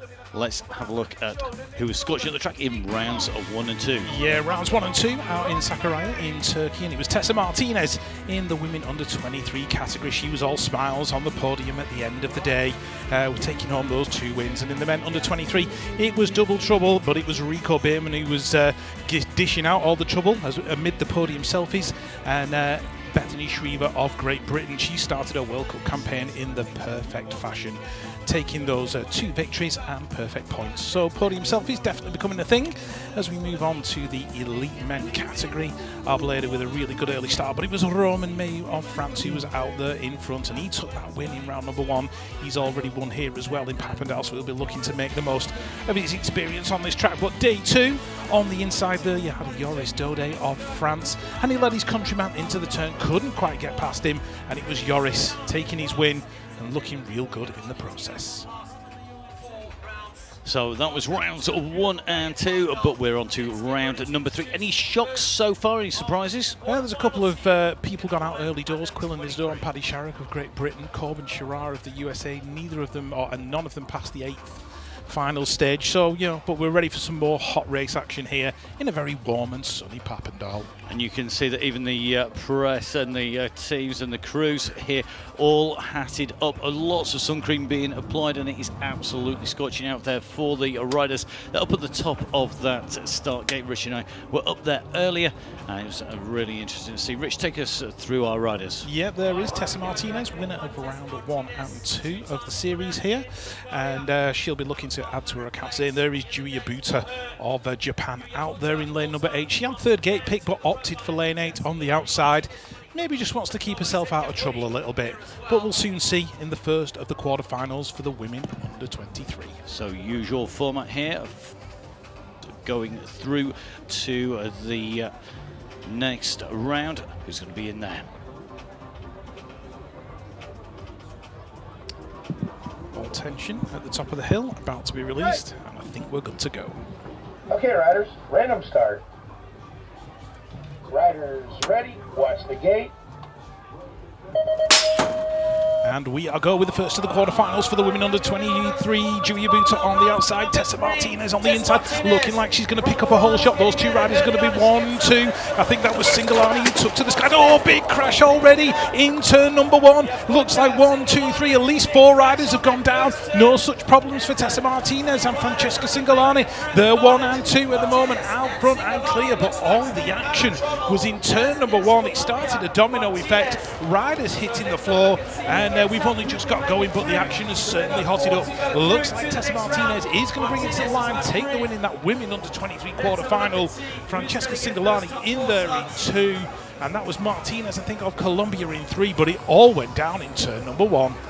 let's have a look at who was scorching the track in rounds one and two. Yeah, rounds one and two out in Sakarya in Turkey, and it was Tessa Martinez in the women under 23 category. She was all smiles on the podium at the end of the day. Uh, we're taking home those two wins, and in the men under 23, it was double trouble, but it was Rico Bearman who was uh, dishing out all the trouble as, amid the podium selfies, and. Uh, Bethany Shriver of Great Britain. She started her World Cup campaign in the perfect fashion taking those uh, two victories and perfect points. So podium selfies definitely becoming a thing as we move on to the elite men category. Arboleda with a really good early start, but it was Romain Mahieu of France who was out there in front and he took that win in round number one. He's already won here as well in Papendal, so he'll be looking to make the most of his experience on this track. But day two, on the inside there, you had Joris Daudet of France, and he led his countryman into the turn, couldn't quite get past him, and it was Joris taking his win and looking real good in the process. So that was rounds one and two, but we're on to round number three. Any shocks so far? Any surprises? Well, there's a couple of uh, people gone out early doors. Quillan Isidore and Paddy Sharrock of Great Britain, Corben Sharrah of the USA. Neither of them, or and none of them, passed the eighth final stage. So, you know, but we're ready for some more hot race action here in a very warm and sunny Papendal. And you can see that even the uh, press and the uh, teams and the crews here all hatted up. Lots of sun cream being applied, and it is absolutely scorching out there for the riders. They're up at the top of that start gate. Rich and I were up there earlier, and it was uh, really interesting to see. Rich, take us uh, through our riders. Yep, there is Tessa Martinez, winner of round one and two of the series here, and uh, she'll be looking to add to her account. And there is Julia Buta of uh, Japan out there in lane number eight. She had third gate pick, but opted for lane eight on the outside. Maybe just wants to keep herself out of trouble a little bit, but we'll soon see in the first of the quarterfinals for the women under 23. So, usual format here, of going through to the uh, next round. Who's going to be in there? All tension at the top of the hill, about to be released, and I think we're good to go. Okay, riders, random start. Riders ready, watch the gate. And we are go with the first of the quarterfinals for the women under 23. Julia Buta on the outside, Tessa Martinez on the inside, looking like she's going to pick up a whole shot. Those two riders are going to be one, two. I think that was Cingolani who took to the sky. Oh, big crash already in turn number one. Looks like one, two, three. At least four riders have gone down. No such problems for Tessa Martinez and Francesca Cingolani. They're one and two at the moment, out front and clear. But all the action was in turn number one. It started a domino effect. Riders hitting the floor and uh, we've only just got going, but the action has certainly hotted up. Looks like Tessa Martinez is going to bring it to the line, take the win in that women under 23 quarter final. Francesca Cingolani in there in two, and that was Martinez, I think, of Colombia in three, but it all went down in turn number one.